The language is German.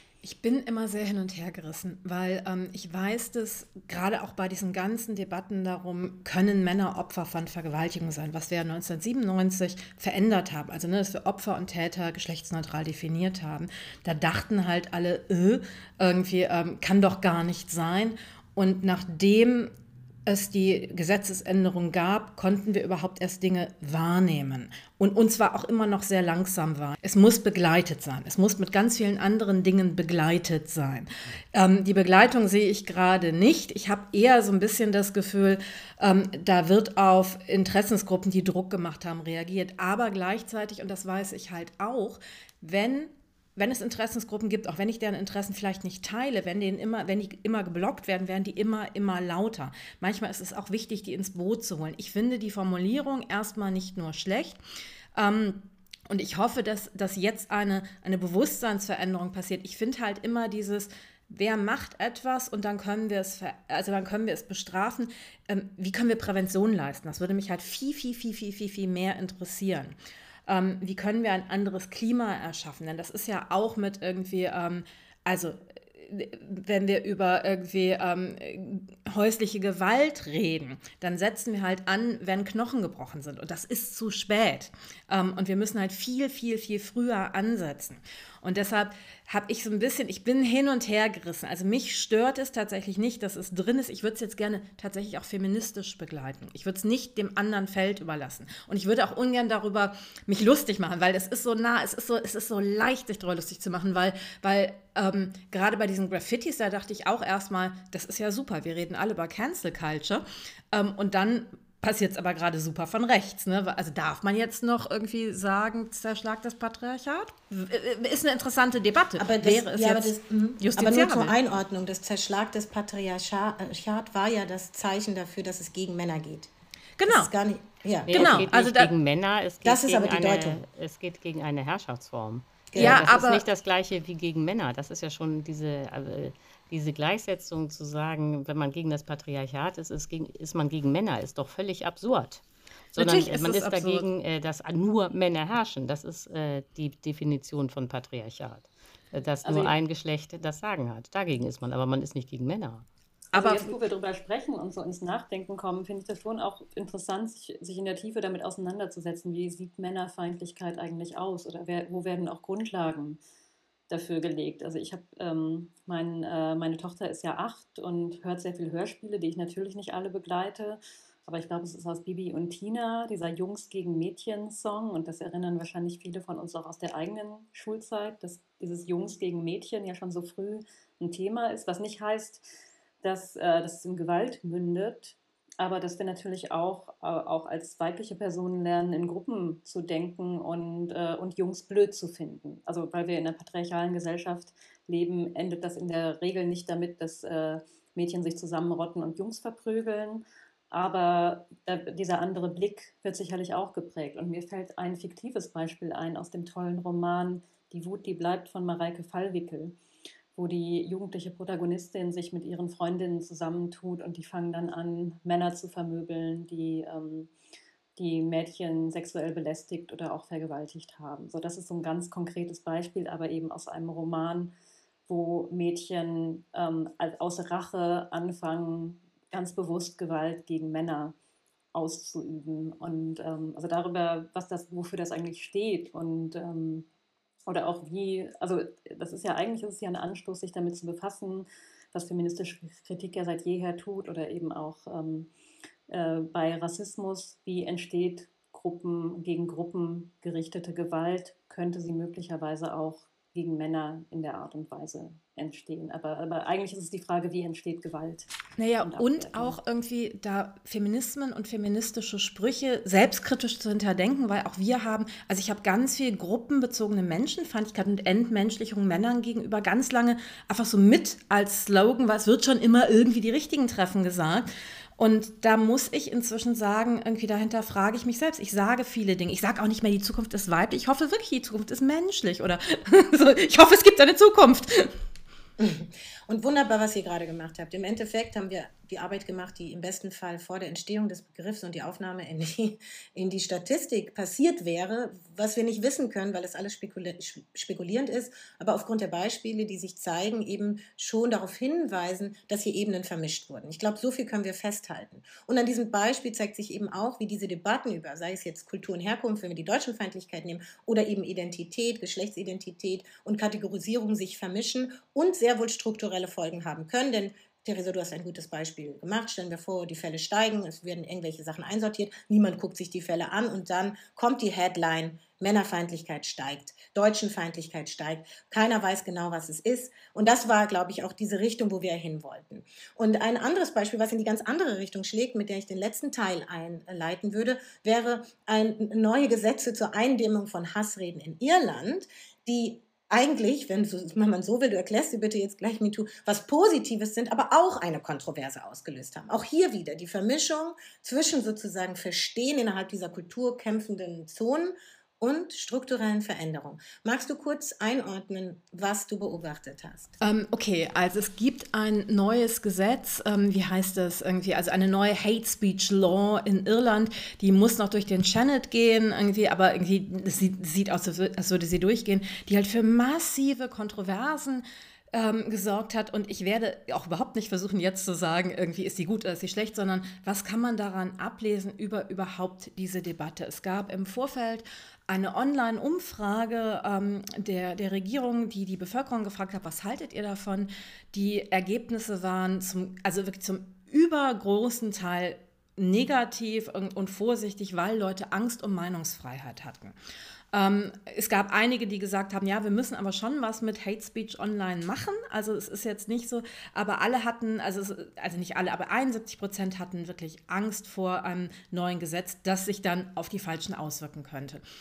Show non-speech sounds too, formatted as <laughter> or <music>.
Ich bin immer sehr hin und her gerissen, weil ähm, ich weiß, dass gerade auch bei diesen ganzen Debatten darum, können Männer Opfer von Vergewaltigung sein, was wir 1997 verändert haben, also ne, dass wir Opfer und Täter geschlechtsneutral definiert haben. Da dachten halt alle, äh, irgendwie ähm, kann doch gar nicht sein. Und nachdem es die Gesetzesänderung gab, konnten wir überhaupt erst Dinge wahrnehmen. Und uns war auch immer noch sehr langsam war. Es muss begleitet sein. Es muss mit ganz vielen anderen Dingen begleitet sein. Ähm, die Begleitung sehe ich gerade nicht. Ich habe eher so ein bisschen das Gefühl, ähm, da wird auf Interessensgruppen, die Druck gemacht haben, reagiert. Aber gleichzeitig, und das weiß ich halt auch, wenn wenn es Interessensgruppen gibt, auch wenn ich deren Interessen vielleicht nicht teile, wenn, denen immer, wenn die immer geblockt werden, werden die immer, immer lauter. Manchmal ist es auch wichtig, die ins Boot zu holen. Ich finde die Formulierung erstmal nicht nur schlecht. Ähm, und ich hoffe, dass, dass jetzt eine, eine Bewusstseinsveränderung passiert. Ich finde halt immer dieses, wer macht etwas und dann können wir es, also dann können wir es bestrafen. Ähm, wie können wir Prävention leisten? Das würde mich halt viel, viel, viel, viel, viel, viel mehr interessieren ähm, wie können wir ein anderes Klima erschaffen? Denn das ist ja auch mit irgendwie, ähm, also wenn wir über irgendwie ähm, häusliche Gewalt reden, dann setzen wir halt an, wenn Knochen gebrochen sind. Und das ist zu spät. Ähm, und wir müssen halt viel, viel, viel früher ansetzen. Und deshalb habe ich so ein bisschen, ich bin hin und her gerissen. Also mich stört es tatsächlich nicht, dass es drin ist. Ich würde es jetzt gerne tatsächlich auch feministisch begleiten. Ich würde es nicht dem anderen Feld überlassen. Und ich würde auch ungern darüber mich lustig machen, weil es ist so nah, es ist so, es ist so leicht, sich darüber lustig zu machen, weil, weil ähm, gerade bei diesen Graffitis, da dachte ich auch erstmal, das ist ja super, wir reden alle über Cancel Culture. Ähm, und dann passiert es aber gerade super von rechts. Ne? Also darf man jetzt noch irgendwie sagen, zerschlag das Patriarchat? Ist eine interessante Debatte. Aber das, Wäre es ja, jetzt aber, das, aber nur zur Einordnung, das Zerschlag des Patriarchat war ja das Zeichen dafür, dass es gegen Männer geht. Genau. Das ist gar nicht, ja. Nee, genau. Es geht also da, gegen Männer, es geht das ist aber die eine, Deutung. Es geht gegen eine Herrschaftsform. Genau. Ja, das aber ist nicht das gleiche wie gegen Männer. Das ist ja schon diese, äh, diese Gleichsetzung zu sagen, wenn man gegen das Patriarchat ist, ist, gegen, ist man gegen Männer, ist doch völlig absurd. Sondern ist man ist absurd. dagegen, äh, dass nur Männer herrschen. Das ist äh, die Definition von Patriarchat. Äh, dass also nur ein Geschlecht das Sagen hat. Dagegen ist man, aber man ist nicht gegen Männer. Also aber jetzt, wo wir darüber sprechen und so ins Nachdenken kommen, finde ich das schon auch interessant, sich, sich, in der Tiefe damit auseinanderzusetzen. Wie sieht Männerfeindlichkeit eigentlich aus? Oder wer, wo werden auch Grundlagen dafür gelegt? Also ich habe, ähm, mein, äh, meine Tochter ist ja acht und hört sehr viele Hörspiele, die ich natürlich nicht alle begleite. Aber ich glaube, es ist aus Bibi und Tina, dieser Jungs gegen Mädchen-Song. Und das erinnern wahrscheinlich viele von uns auch aus der eigenen Schulzeit, dass dieses Jungs gegen Mädchen ja schon so früh ein Thema ist, was nicht heißt, dass, äh, dass es in Gewalt mündet, aber dass wir natürlich auch, äh, auch als weibliche Personen lernen, in Gruppen zu denken und, äh, und Jungs blöd zu finden. Also weil wir in einer patriarchalen Gesellschaft leben, endet das in der Regel nicht damit, dass äh, Mädchen sich zusammenrotten und Jungs verprügeln. Aber dieser andere Blick wird sicherlich auch geprägt. Und mir fällt ein fiktives Beispiel ein aus dem tollen Roman Die Wut, die bleibt von Mareike Fallwickel wo die jugendliche Protagonistin sich mit ihren Freundinnen zusammentut und die fangen dann an, Männer zu vermöbeln, die ähm, die Mädchen sexuell belästigt oder auch vergewaltigt haben. So, das ist so ein ganz konkretes Beispiel, aber eben aus einem Roman, wo Mädchen ähm, aus Rache anfangen, ganz bewusst Gewalt gegen Männer auszuüben. Und ähm, also darüber, was das, wofür das eigentlich steht und ähm, oder auch wie, also das ist ja eigentlich ist es ja ein Anstoß, sich damit zu befassen, was feministische Kritik ja seit jeher tut oder eben auch ähm, äh, bei Rassismus, wie entsteht Gruppen gegen Gruppen gerichtete Gewalt, könnte sie möglicherweise auch gegen Männer in der Art und Weise entstehen. Aber, aber eigentlich ist es die Frage, wie entsteht Gewalt? Naja, und, und auch irgendwie da Feminismen und feministische Sprüche selbstkritisch zu hinterdenken, weil auch wir haben, also ich habe ganz viel gruppenbezogene Menschenfeindlichkeit und Entmenschlichung Männern gegenüber ganz lange einfach so mit als Slogan, weil es wird schon immer irgendwie die richtigen Treffen gesagt. Und da muss ich inzwischen sagen, irgendwie dahinter frage ich mich selbst. Ich sage viele Dinge. Ich sage auch nicht mehr, die Zukunft ist weiblich. Ich hoffe wirklich, die Zukunft ist menschlich. Oder <laughs> ich hoffe, es gibt eine Zukunft. <laughs> Und wunderbar, was ihr gerade gemacht habt. Im Endeffekt haben wir die Arbeit gemacht, die im besten Fall vor der Entstehung des Begriffs und die Aufnahme in die, in die Statistik passiert wäre, was wir nicht wissen können, weil es alles spekuli spekulierend ist, aber aufgrund der Beispiele, die sich zeigen, eben schon darauf hinweisen, dass hier Ebenen vermischt wurden. Ich glaube, so viel können wir festhalten. Und an diesem Beispiel zeigt sich eben auch, wie diese Debatten über, sei es jetzt Kultur und Herkunft, wenn wir die Deutschenfeindlichkeit nehmen, oder eben Identität, Geschlechtsidentität und Kategorisierung sich vermischen und sehr wohl strukturelle Folgen haben können. Denn Theresa, du hast ein gutes Beispiel gemacht. Stellen wir vor, die Fälle steigen, es werden irgendwelche Sachen einsortiert, niemand guckt sich die Fälle an und dann kommt die Headline, Männerfeindlichkeit steigt, Deutschenfeindlichkeit steigt, keiner weiß genau, was es ist. Und das war, glaube ich, auch diese Richtung, wo wir hin wollten. Und ein anderes Beispiel, was in die ganz andere Richtung schlägt, mit der ich den letzten Teil einleiten würde, wäre ein neue Gesetze zur Eindämmung von Hassreden in Irland, die eigentlich, wenn, man so will, du erklärst dir bitte jetzt gleich MeToo, was Positives sind, aber auch eine Kontroverse ausgelöst haben. Auch hier wieder die Vermischung zwischen sozusagen Verstehen innerhalb dieser kulturkämpfenden Zonen und strukturellen Veränderungen. Magst du kurz einordnen, was du beobachtet hast? Ähm, okay, also es gibt ein neues Gesetz, ähm, wie heißt das irgendwie, also eine neue Hate Speech Law in Irland, die muss noch durch den Channel gehen, irgendwie, aber irgendwie sieht, sieht aus, als würde sie durchgehen, die halt für massive Kontroversen ähm, gesorgt hat. Und ich werde auch überhaupt nicht versuchen, jetzt zu sagen, irgendwie ist sie gut oder ist sie schlecht, sondern was kann man daran ablesen über überhaupt diese Debatte? Es gab im Vorfeld eine Online-Umfrage ähm, der, der Regierung, die die Bevölkerung gefragt hat, was haltet ihr davon? Die Ergebnisse waren zum, also wirklich zum übergroßen Teil negativ und, und vorsichtig, weil Leute Angst um Meinungsfreiheit hatten. Ähm, es gab einige, die gesagt haben, ja, wir müssen aber schon was mit Hate Speech online machen. Also es ist jetzt nicht so, aber alle hatten, also, es, also nicht alle, aber 71 Prozent hatten wirklich Angst vor einem neuen Gesetz, das sich dann auf die Falschen auswirken könnte.